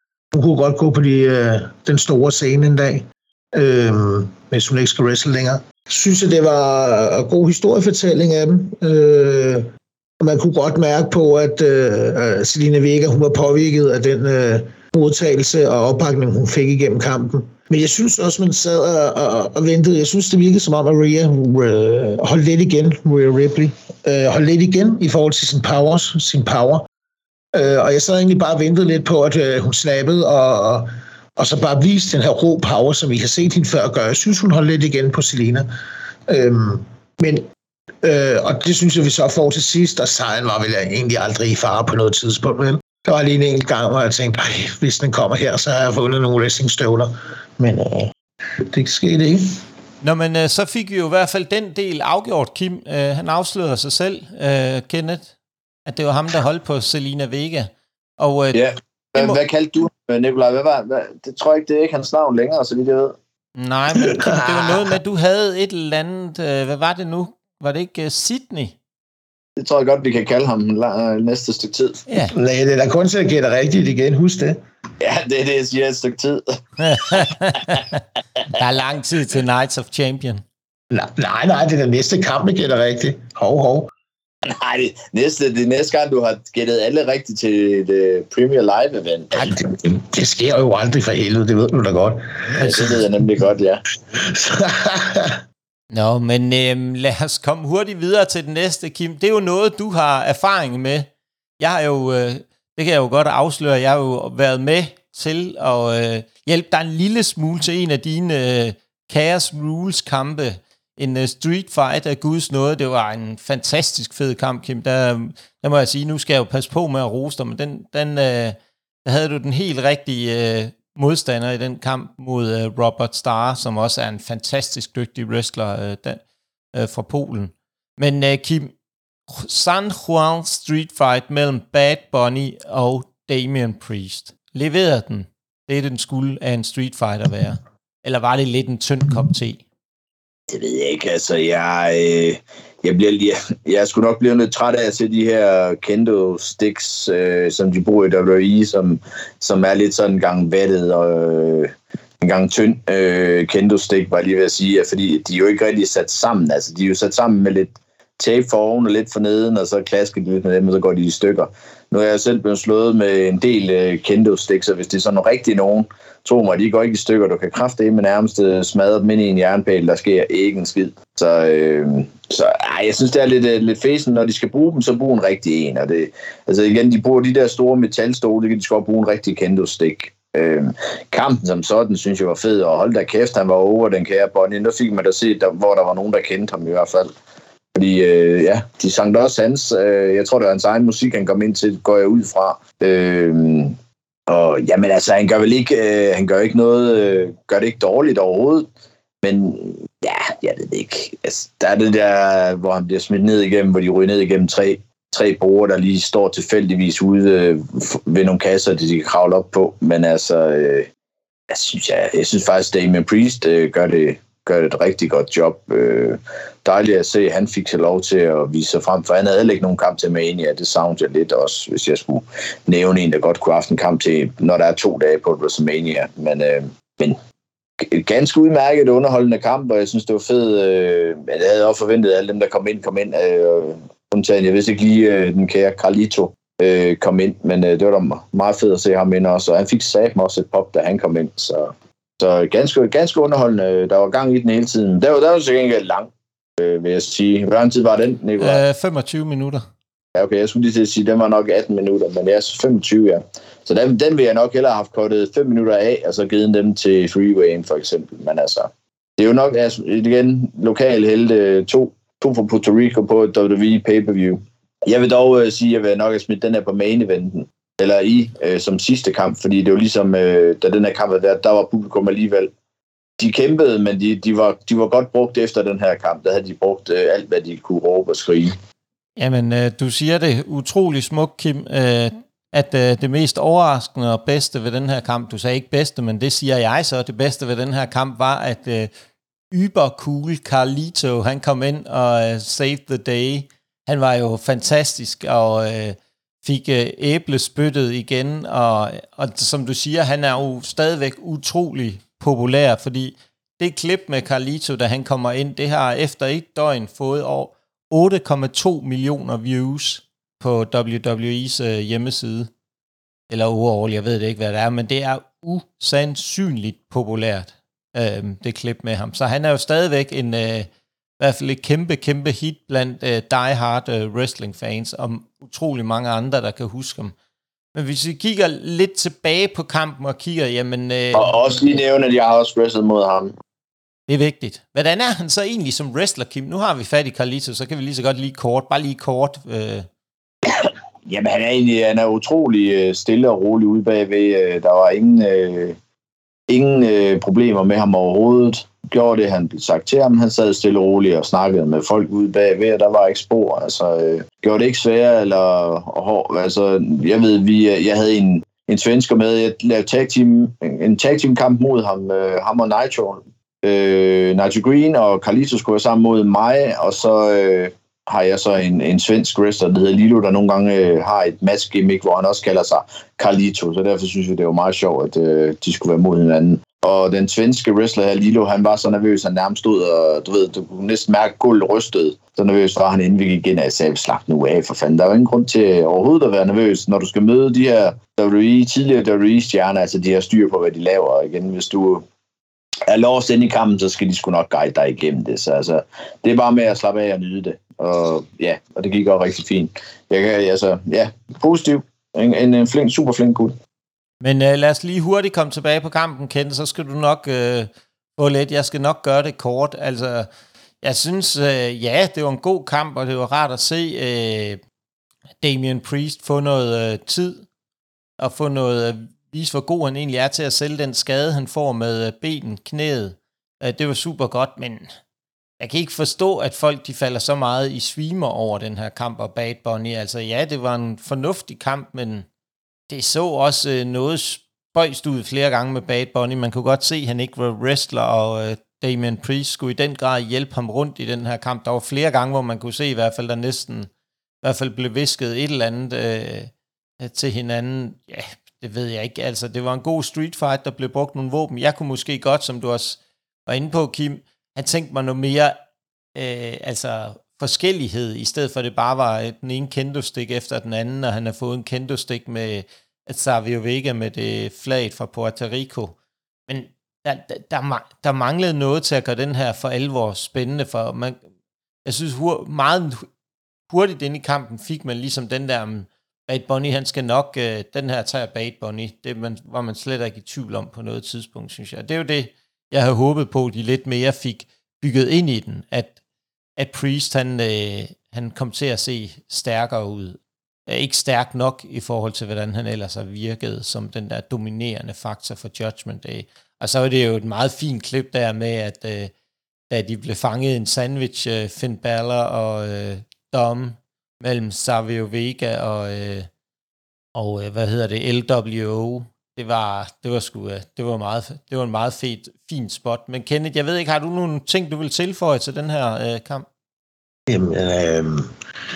Hun kunne godt gå på de, uh, den store scene en dag, uh, hvis hun ikke skal wrestle længere. Jeg synes, at det var en god historiefortælling af dem. Uh, og man kunne godt mærke på, at uh, Selina Vega hun var påvirket af den uh, modtagelse og opbakning, hun fik igennem kampen. Men jeg synes også, man sad og, og, og ventede. Jeg synes, det virkede som om, at Rhea øh, holdt lidt igen, Rhea Ripley. Uh, holdt lidt igen i forhold til sin, powers, sin power. Uh, og jeg sad egentlig bare og ventede lidt på, at uh, hun snappede, og, og, og så bare viste den her rå power, som vi har set hende før gøre. Jeg synes, hun holdt lidt igen på Selena. Uh, men Øh, og det synes jeg, vi så får til sidst, og sejren var vel egentlig aldrig i fare på noget tidspunkt. Men der var lige en enkelt gang, hvor jeg tænkte, hvis den kommer her, så har jeg fundet nogle wrestlingstøvler. Men øh, det skete ikke. Nå, men øh, så fik vi jo i hvert fald den del afgjort, Kim. Øh, han afslørede sig selv, øh, Kenneth, at det var ham, der holdt på Selina Vega. Og, øh, ja, hvad, må... hvad kaldte du, øh, Nikolaj? Hvad var, hvad, det tror jeg ikke, det er ikke hans navn længere, så vidt jeg ved. Nej, men Kim, det var noget med, at du havde et eller andet, øh, hvad var det nu? Var det ikke uh, Sydney? Det tror jeg godt, vi kan kalde ham næste stykke tid. Ja. Nej, det er da kun til at gætte rigtigt igen. Husk det. Ja, det er det, jeg siger et stykke tid. der er lang tid til Knights of Champion. Nej, nej, det er den næste kamp, ikke? Er det rigtigt? Hov, hov. Nej, det næste, det næste gang, du har gættet alle rigtigt til det Premier Live event. Ej, det, det, sker jo aldrig for helvede, det ved du da godt. Ja, det ved jeg nemlig godt, ja. Nå, men øhm, lad os komme hurtigt videre til den næste, Kim. Det er jo noget, du har erfaring med. Jeg har jo, øh, det kan jeg jo godt afsløre, jeg har jo været med til at øh, hjælpe dig en lille smule til en af dine øh, Chaos Rules kampe en øh, street fight af Guds nåde. Det var en fantastisk fed kamp, Kim. Der, der må jeg sige, nu skal jeg jo passe på med at rose dig, men den, den, øh, der havde du den helt rigtige øh, modstander i den kamp mod uh, Robert Starr, som også er en fantastisk dygtig wrestler uh, den, uh, fra Polen. Men uh, Kim, San Juan Street Fight mellem Bad Bunny og Damian Priest. Leverede den det, den skulle af en Street Fighter være? Eller var det lidt en tynd kop te? Det ved jeg ikke. Altså, jeg, øh, jeg, bliver jeg, jeg skulle nok blive lidt træt af at se de her kendo sticks, øh, som de bruger i WWE, som, som er lidt sådan en gang vattet og øh, en gang tynd øh, kendo stick, var jeg lige ved at sige, fordi de er jo ikke rigtig sat sammen. Altså, de er jo sat sammen med lidt tape for oven og lidt for neden, og så klasker de lidt med dem, og så går de i stykker. Nu er jeg selv blevet slået med en del øh, kendo-stik, så hvis det er sådan rigtig nogen, tro mig, de går ikke i stykker. Du kan kræfte med nærmest øh, smadre dem ind i en jernpæl, der sker ikke en skid. Så, øh, så ej, jeg synes, det er lidt, øh, lidt fæsen. Når de skal bruge dem, så brug en rigtig en. Og det, altså igen, de bruger de der store metalstole, det kan de skal bruge en rigtig kendo-stik. Øh, kampen som sådan, synes jeg var fed, og hold da kæft, han var over den kære Bonnie. Nu fik man da set, der, hvor der var nogen, der kendte ham i hvert fald. Fordi øh, ja, de sang da også hans. Øh, jeg tror, det var hans egen musik, han kom ind til, går jeg ud fra. Øh, og jamen altså, han gør vel ikke, øh, han gør ikke noget, øh, gør det ikke dårligt overhovedet. Men ja, jeg ved det ikke. Altså, der er det der, hvor han bliver smidt ned igennem, hvor de ryger ned igennem tre, tre borer, der lige står tilfældigvis ude øh, ved nogle kasser, de kan kravle op på. Men altså, øh, jeg, synes, jeg, jeg synes faktisk, Damien Priest øh, gør, det, gør det et rigtig godt job. Øh, dejligt at se, at han fik sig lov til at vise sig frem, for han havde ikke nogen kamp til Mania. Det savnede jeg lidt også, hvis jeg skulle nævne en, der godt kunne have haft en kamp til, når der er to dage på WrestleMania. Men, øh, men ganske udmærket underholdende kamp, og jeg synes, det var fedt. Øh, jeg havde også forventet, at alle dem, der kom ind, kom ind. Øh, undtagen, jeg vidste ikke lige, øh, den kære Carlito øh, kom ind, men øh, det var da meget fedt at se ham ind også, og han fik sat mig også et pop, da han kom ind, så, så ganske, ganske underholdende. Øh, der var gang i den hele tiden. Der var, der var så gengæld lang, øh, vil jeg sige. Hvor tid var den, Nicolaj? Øh, 25 minutter. Ja, okay, jeg skulle lige til at sige, at den var nok 18 minutter, men det er 25, ja. Så den, den vil jeg nok hellere have haft kortet 5 minutter af, og så givet dem til Freewayen for eksempel. Men altså, det er jo nok, altså, igen, lokal helte, to, to fra Puerto Rico på WWE pay-per-view. Jeg vil dog uh, sige, at jeg vil nok have smidt den her på main eventen, eller i, uh, som sidste kamp, fordi det var ligesom, uh, da den her kamp var der, der var publikum alligevel de kæmpede, men de, de, var, de var godt brugt efter den her kamp. Der havde de brugt øh, alt, hvad de kunne råbe og skrige. Jamen, øh, du siger det utrolig smukt, Kim, øh, at øh, det mest overraskende og bedste ved den her kamp, du sagde ikke bedste, men det siger jeg så, det bedste ved den her kamp var, at øh, yber cool Carlito, han kom ind og øh, saved the day. Han var jo fantastisk, og øh, fik øh, æblespyttet igen, og, og som du siger, han er jo stadigvæk utrolig populær, fordi det klip med Carlito, da han kommer ind, det har efter et døgn fået over 8,2 millioner views på WWE's øh, hjemmeside. Eller overall, jeg ved det ikke, hvad det er, men det er usandsynligt populært, øh, det klip med ham. Så han er jo stadigvæk en, øh, i hvert fald et kæmpe, kæmpe hit blandt øh, die-hard øh, wrestling-fans, og utrolig mange andre, der kan huske ham. Men hvis vi kigger lidt tilbage på kampen og kigger, jamen... Øh, og også lige nævne, at jeg har også wrestlet mod ham. Det er vigtigt. Hvordan er han så egentlig som wrestler, Kim? Nu har vi fat i Carlito, så kan vi lige så godt lige kort, bare lige kort. Øh. Jamen, han er egentlig han er utrolig øh, stille og rolig ude bagved. Øh, der var ingen, øh, ingen øh, problemer med ham overhovedet gjorde det, han blev sagt til ham. Han sad stille og roligt og snakkede med folk ude bagved, og der var ikke spor. Altså, øh, gjorde det ikke sværere eller hårdt? Altså, jeg ved, vi, øh, jeg havde en, en svensker med, jeg lavede tag team, en tag team kamp mod ham, øh, ham og Nitro. Øh, Nigel Green og Carlito skulle være sammen mod mig, og så, øh, har jeg så en, en svensk wrestler, der hedder Lilo, der nogle gange øh, har et mask gimmick, hvor han også kalder sig Carlito, så derfor synes jeg, det var meget sjovt, at øh, de skulle være mod hinanden. Og den svenske wrestler her, Lilo, han var så nervøs, han nærmest stod, og du ved, du kunne næsten mærke gulvet rystede. Så nervøs var han, inden vi gik ind, og jeg sagde, slap nu af, for fanden. Der er jo ingen grund til overhovedet at være nervøs, når du skal møde de her WWE, tidligere WWE-stjerner, altså de har styr på, hvad de laver. Og igen, hvis du er låst ind i kampen, så skal de sgu nok guide dig igennem det. Så altså, det er bare med at slappe af og nyde det. Og ja, og det gik også rigtig fint. Jeg kan, altså, ja, positiv. En, en, en flink, super flink gut. Men øh, lad os lige hurtigt komme tilbage på kampen, Kent, så skal du nok uh, få lidt. Jeg skal nok gøre det kort. Altså, jeg synes, øh, ja, det var en god kamp, og det var rart at se øh, Damien Priest få noget øh, tid, og få noget, øh, vise hvor god han egentlig er til at sælge den skade, han får med øh, benen, knæet. Øh, det var super godt, men jeg kan ikke forstå, at folk de falder så meget i svimer over den her kamp og Bad Bunny. Altså ja, det var en fornuftig kamp, men det så også øh, noget spøjst ud flere gange med Bad Bunny. Man kunne godt se, at han ikke var wrestler, og øh, Priest skulle i den grad hjælpe ham rundt i den her kamp. Der var flere gange, hvor man kunne se i hvert fald, der næsten i hvert fald blev visket et eller andet øh, øh, til hinanden. Ja, det ved jeg ikke. Altså, det var en god street fight, der blev brugt nogle våben. Jeg kunne måske godt, som du også var inde på, Kim, han tænkte mig noget mere øh, altså forskellighed, i stedet for at det bare var øh, den ene kendostik efter den anden, og han har fået en kendostik med Savio Vega med det flag fra Puerto Rico. Men der, der, der manglede noget til at gøre den her for alvor spændende, for man, jeg synes hur, meget hurtigt ind i kampen fik man ligesom den der, um, Bad Bunny, han skal nok, øh, den her tager Bad Bunny, det man, var man slet ikke i tvivl om på noget tidspunkt, synes jeg. Det er jo det, jeg havde håbet på, de lidt mere fik bygget ind i den, at, at Priest han, øh, han kom til at se stærkere ud. Øh, ikke stærk nok i forhold til, hvordan han ellers har virket som den der dominerende faktor for Judgment Day. Og så er det jo et meget fint klip der med, at øh, da de blev fanget i en sandwich, øh, Finn Balor og øh, Dom, mellem Savio Vega og, øh, og øh, hvad hedder det, LWO, det var, det var sgu, øh, det var meget, det var en meget fed, fin spot. Men Kenneth, jeg ved ikke, har du nogle ting, du vil tilføje til den her øh, kamp? Jamen, øh,